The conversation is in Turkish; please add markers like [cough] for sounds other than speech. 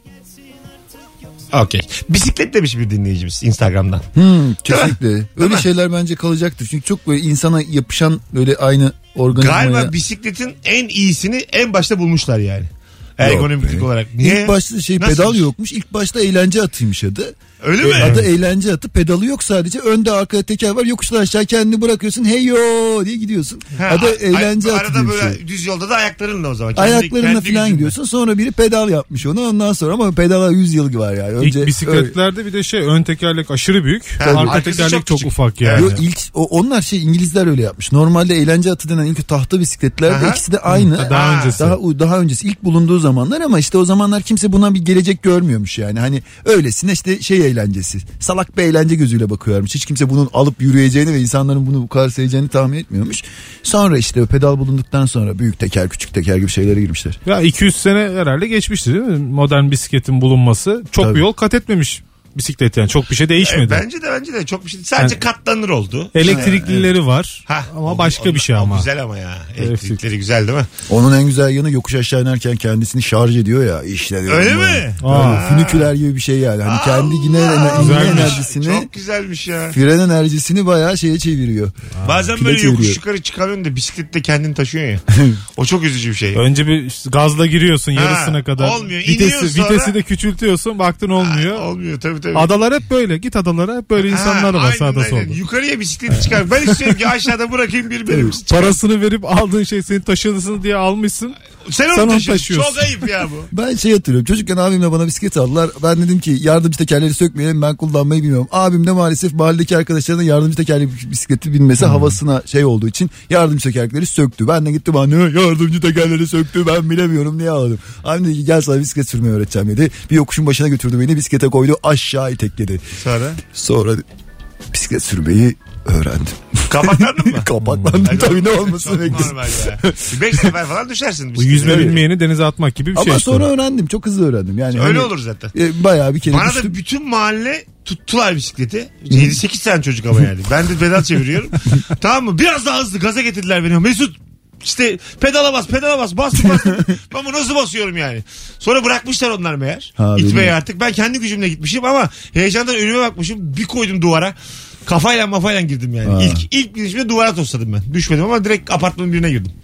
Okey. Bisiklet demiş bir dinleyicimiz Instagram'dan. Hmm, kesinlikle. Öyle şeyler bence kalacaktır. Çünkü çok böyle insana yapışan böyle aynı organizmaya. Galiba bisikletin en iyisini en başta bulmuşlar yani. Yok Ergonomik be. olarak. İlk başta şey Nasıl? şey? pedal e- yokmuş. İlk başta eğlence atıymış adı. Öyle mi? Adı eğlence atı. Pedalı yok sadece. Önde arkada teker var. Yokuştan aşağı kendini bırakıyorsun. Hey yo diye gidiyorsun. Ha, adı ay- eğlence atı. Arada diye bir böyle şey. düz yolda da ayaklarınla o zaman. Kendi- Ayaklarınla kendi falan gücünle. gidiyorsun. Sonra biri pedal yapmış onu. Ondan sonra ama pedala 100 yıl var yani. İlk Önce öyle- bisikletlerde bir de şey ön tekerlek aşırı büyük. Tabii. Arka Arkası tekerlek çok çok, küçük. ufak yani. Yo, ilk o, onlar şey İngilizler öyle yapmış. Normalde eğlence atı denen ilk tahta bisikletler Aha. de ikisi de aynı. Ha, daha öncesi. Daha u- daha öncesi ilk bulunduğu zamanlar ama işte o zamanlar kimse buna bir gelecek görmüyormuş yani. Hani öylesine işte şey eğlencesi. Salak bir eğlence gözüyle bakıyorlarmış. Hiç kimse bunun alıp yürüyeceğini ve insanların bunu bu kadar seveceğini tahmin etmiyormuş. Sonra işte pedal bulunduktan sonra büyük teker küçük teker gibi şeylere girmişler. Ya 200 sene herhalde geçmişti değil mi? Modern bisikletin bulunması. Çok Tabii. bir yol kat etmemiş bisiklet yani. Çok bir şey değişmedi. E, bence de bence de çok bir şey. Sadece Yani- katlanır oldu. Elektriklileri var. Ha, ama o- başka o- bir şey o ama. Güzel ama ya. Evet. Elektrikleri güzel değil mi? Onun en güzel yanı yokuş aşağı inerken kendisini şarj ediyor ya işte. diyorum Öyle böyle. mi? Böyle Aa. füniküler gibi bir şey yani. Hani kendi yine Allah! yine Güzelmiş. enerjisini Çok güzelmiş ya. fren enerjisini bayağı şeye çeviriyor. Bazen pile böyle yokuş çeviriyor. yukarı çıkamıyorsun da bisiklette kendini taşıyorsun [laughs] ya. o çok üzücü bir şey. Önce bir işte gazla giriyorsun Ha, yarısına kadar. olmuyor. İniyorsun Vitesi, sonra- vitesi de küçültüyorsun baktın olmuyor. Ha, olmuyor tabii tabii. Adalar hep böyle. Git adalara hep böyle insanlar Ha, var aynen, sağda aynen. solda. Yukarıya bisikleti çıkar. Ben istiyorum ki aşağıda bırakayım bir benim. Parasını verip aldığın şey senin taşıdısın diye almışsın. Sen Sen onu onu taşıyorsun. taşıyorsun. Çok ayıp ya bu. Ben şey hatırlıyorum. Çocukken abimle bana bisiklet aldılar. Ben dedim ki yardımcı tekerleri sökmeyelim ben kullanmayı bilmiyorum. Abim de maalesef mahalledeki arkadaşlarına yardımcı tekerlekli bisikleti binmesi havasına şey olduğu için yardımcı tekerlekleri söktü. Ben de gittim anne yardımcı tekerleri söktü ben bilemiyorum diye ağladım. Abim dedi ki gel sana bisiklet sürmeyi öğreteceğim dedi. Bir yokuşun başına götürdü beni bisiklete koydu aşağı itekledi. Sonra Sonra bisiklet sürmeyi öğrendim. [laughs] kapaklandın mı? [laughs] Kapaklandım tabii ne olmasını Çok bekledim. normal ya. Bir Beş sefer falan düşersin. Bu bisiklete. yüzme bilmeyeni denize atmak gibi bir şey. Ama işte. sonra öğrendim çok hızlı öğrendim. Yani Öyle hani, olur zaten. e, Bayağı bir kere Bana düştüm. da bütün mahalle tuttular bisikleti. 7-8 tane çocuk ama yani. Ben de pedal [laughs] çeviriyorum. tamam mı? Biraz daha hızlı gaza getirdiler beni. Mesut işte pedala bas pedala bas bastım [laughs] bastım. ben bunu nasıl basıyorum yani. Sonra bırakmışlar onlar meğer. Ha, İtmeyi benim- artık. Ben kendi gücümle gitmişim ama heyecandan önüme bakmışım. Bir koydum duvara. Kafayla mafayla girdim yani. Ha. İlk, ilk girişimde duvara tosladım ben. Düşmedim ama direkt apartmanın birine girdim.